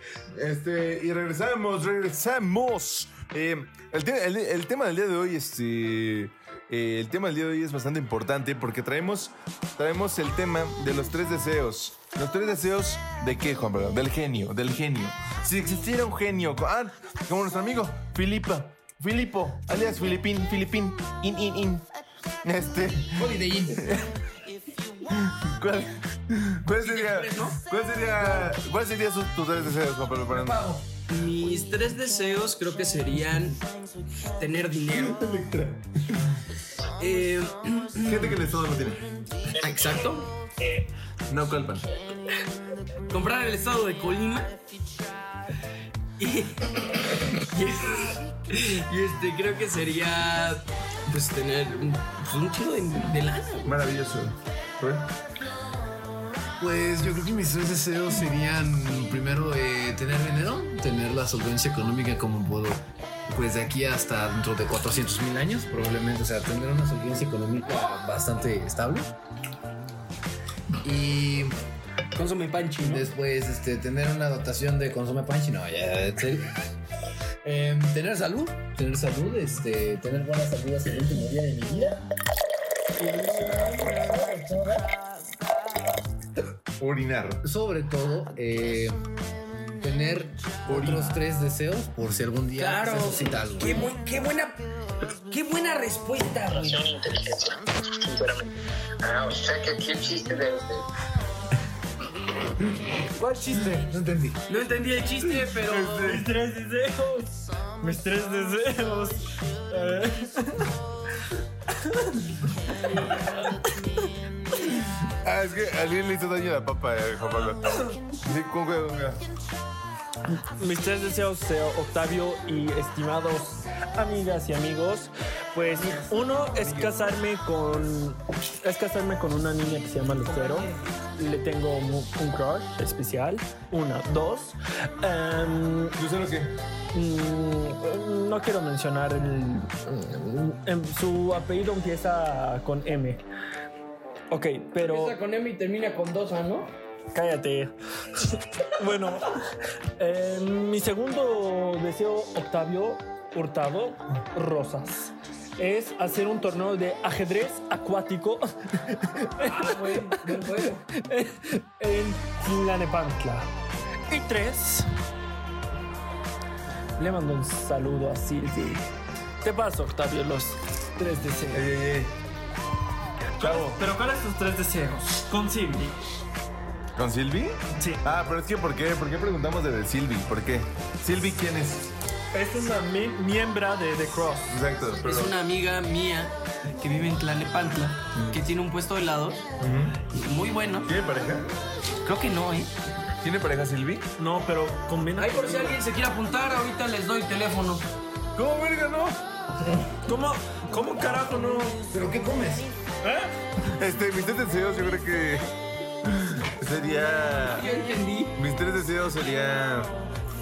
Este, y regresamos, regresamos. Eh, el, te- el- el tema del día de hoy, este. eh, el tema del día de hoy es bastante importante porque traemos, traemos el tema de los tres deseos. Los tres deseos de qué, Juan Pablo? Del genio, del genio. Si existiera un genio, co- ah, como nuestro amigo Filipa. Filipo, alias Filipín, Filipín, in, in, in. Este, Holiday Inn. ¿cuál, cuál sería, cuál sería, cuál sería sus, tus tres deseos, Juan Pablo Fernández? Mis tres deseos creo que serían tener dinero. Eh, Gente que el Estado no tiene. Ah, exacto. No culpan. Comprar el estado de Colima. Y, y- y este creo que sería pues tener un, pues, un chingo de, de lana. Maravilloso. ¿Rubén? Pues yo creo que mis tres deseos serían primero eh, tener dinero, tener la solvencia económica como puedo, pues de aquí hasta dentro de 400 mil años probablemente, o sea, tener una solvencia económica bastante estable. Y Consume panchi, ¿no? después este, tener una dotación de consumo panchi, no, ya, en serio. Em, tener salud, tener salud, este, tener buena salud hasta el último día de mi vida. Orinar. sobre todo eh, tener otros tres deseos por si algún día Claro. se suscita algo. Qué, bu- qué buena. Qué buena respuesta, güey. inteligencia. Sinceramente. Ah, o sea que aquí el chiste de. de- No entendí. No entendí el chiste, pero. Mis tres deseos. Mis tres deseos. Eh, Ah, es que alguien le hizo daño a la papa, eh, Juan Pablo. Sí, con cuidado, mira. mis tres deseos, eh, Octavio y estimados amigas y amigos. Pues uno es casarme con es casarme con una niña que se llama Lucero. Le tengo mu- un crush especial. Una, dos. Em, ¿Lucero qué? Mm, No quiero mencionar el. em, Su apellido empieza con M. Ok, pero. Empieza con M y termina con dosa, ¿no? Cállate. bueno, eh, mi segundo deseo, Octavio Hurtado Rosas, es hacer un torneo de ajedrez acuático Ah, güey, buen juego. en Tlanepantla. Y tres. Le mando un saludo a Silvi. Te paso, Octavio, los tres deseos. Ey, ey, ey. Chavo. Pero ¿cuáles son tus tres deseos? Con Silvi. ¿Con Silvi? Sí. Ah, pero es que ¿por qué? ¿Por qué preguntamos de Silvi? ¿Por qué? ¿Silvi quién es? Esta es la mi- miembra de The Cross. Exacto, pero... Es una amiga mía que vive en Tlalnepantla, que tiene un puesto de helados muy bueno. ¿Tiene pareja? Creo que no, ¿eh? ¿Tiene pareja Silvi? No, pero combina. Ahí por si alguien se quiere apuntar, ahorita les doy teléfono. ¿Cómo, verga, no? ¿Cómo, ¿Cómo carajo no? ¿Pero qué comes? ¿Eh? Este, mis tres deseos yo creo que... Sería... Yo entendí. Mis tres deseos sería...